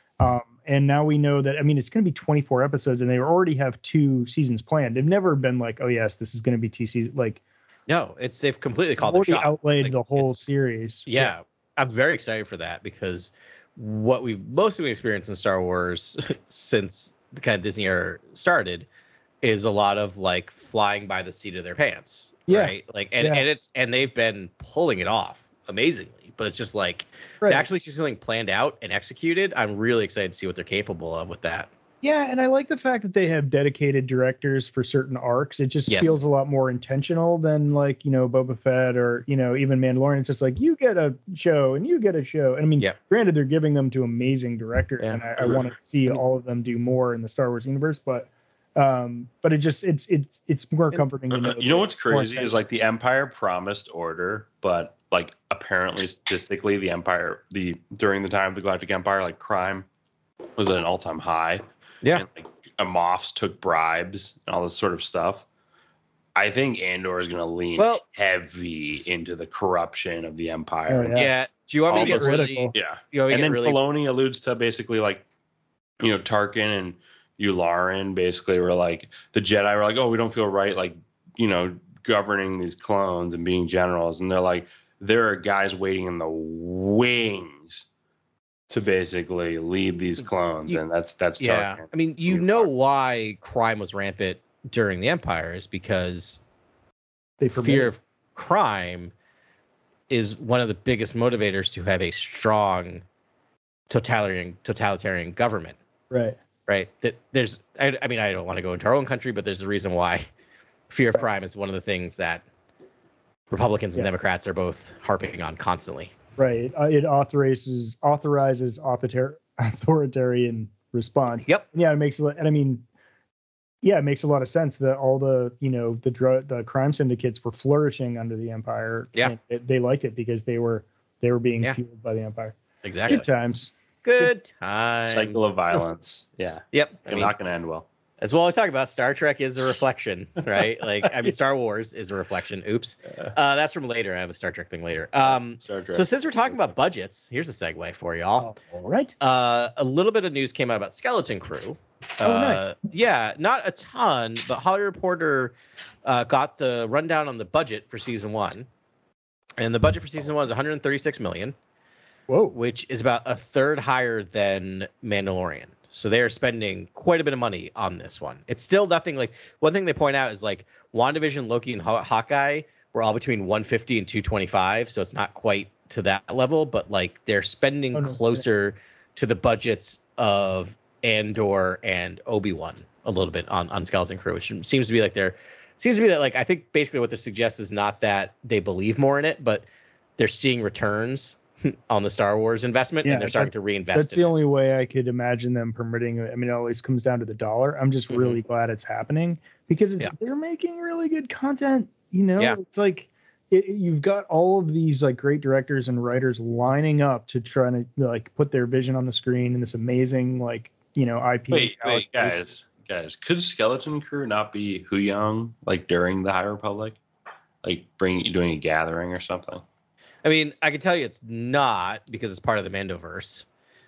Um, and now we know that I mean it's going to be 24 episodes, and they already have two seasons planned. They've never been like, oh yes, this is going to be two seasons. Like No, it's they've completely called their already shot. outlaid Like, the whole it's- series. yeah i'm very excited for that because what we've mostly been experiencing in star wars since the kind of disney era started is a lot of like flying by the seat of their pants Yeah. right like and, Yeah. and it's and they've been pulling it off amazingly but it's just like Right. to actually see something planned out and executed i'm really excited to see what they're capable of with that Yeah, and I like the fact that they have dedicated directors for certain arcs. It just Yes. feels a lot more intentional than like, you know, Boba Fett or, you know, even Mandalorian. It's just like you get a show and you get a show. And I mean, Yeah. granted, they're giving them to amazing directors, Yeah. and Mm-hmm. I, I want to see all of them do more in the Star Wars universe, but um but it just it's it's it's more comforting to know Uh, you know what's that it's more crazy is intentional. like the Empire promised order, but like apparently statistically the Empire the during the time of the Galactic Empire, like crime was at an all time high. Yeah. And like Amoffs took bribes and all this sort of stuff. I think Andor is gonna lean Well- heavy into the corruption of the Oh, Empire. yeah. yeah, do you want me to get Almost really critical. yeah. you want me to and get then really Filoni alludes to basically like, you know, Tarkin and Yularen basically were like the Jedi were like, oh, we don't feel right, like you know, governing these clones and being generals, and they're like, there are guys waiting in the wings to basically lead these clones, You- and that's that's yeah Tarkin. i mean you You're know right. why crime was rampant during the empire is because they fear forbid of crime is one of the biggest motivators to have a strong totalitarian totalitarian government right. right that there's I, I mean i don't want to go into our own country but there's a reason why fear of crime is one of the things that republicans and Yeah. democrats are both harping on constantly Right. Uh, it authorizes authorizes authoritar- authoritarian response. Yep. Yeah, it makes a lot, and I mean, yeah, it makes a lot of sense that all the you know the drug the crime syndicates were flourishing under the empire. Yeah. and they, they liked it because they were they were being Yeah. fueled by the empire. exactly Good times. good time Cycle of violence. Yeah, yep I it's mean, not going to end well. That's what I was talking about. Star Trek is a reflection, right? Like, I mean, Star Wars is a reflection. Oops. Uh, that's from later. I have a Star Trek thing later. Um, Star Trek. so, since we're talking about budgets, here's a segue for y'all. All right. Uh, a little bit of news came out about Skeleton Crew, Oh, Uh, Yeah, not a ton, but Holly Reporter uh, got the rundown on the budget for season one, and the budget for season one is 136 million, Whoa. which is about a third higher than Mandalorian. So they are spending quite a bit of money on this one. It's still nothing like one thing they point out is like WandaVision, Loki, and Haw- Hawkeye were all between 150 and 225, so it's not quite to that level, but like they're spending Oh, no. closer to the budgets of Andor and Obi Wan a little bit on on Skeleton Crew, which seems to be like they're seems to be that like I think basically what this suggests is not that they believe more in it, but they're seeing returns on the Star Wars investment Yeah, and they're starting that- to reinvest. That's in the it. only way I could imagine them permitting. it. I mean, it always comes down to the dollar. I'm just Mhm. Mm-hmm. really glad it's happening because it's Yeah. they're making really good content. You know, Yeah. it's like it, it- you've got all of these like great directors and writers lining up to try to like put their vision on the screen in this amazing like you know IP. Wait, wait, galaxy. guys, guys, could Skeleton Crew not be Huyang like during the High Republic, like bring doing a gathering or something? I mean, I can tell you it's not because it's part of the Mandoverse.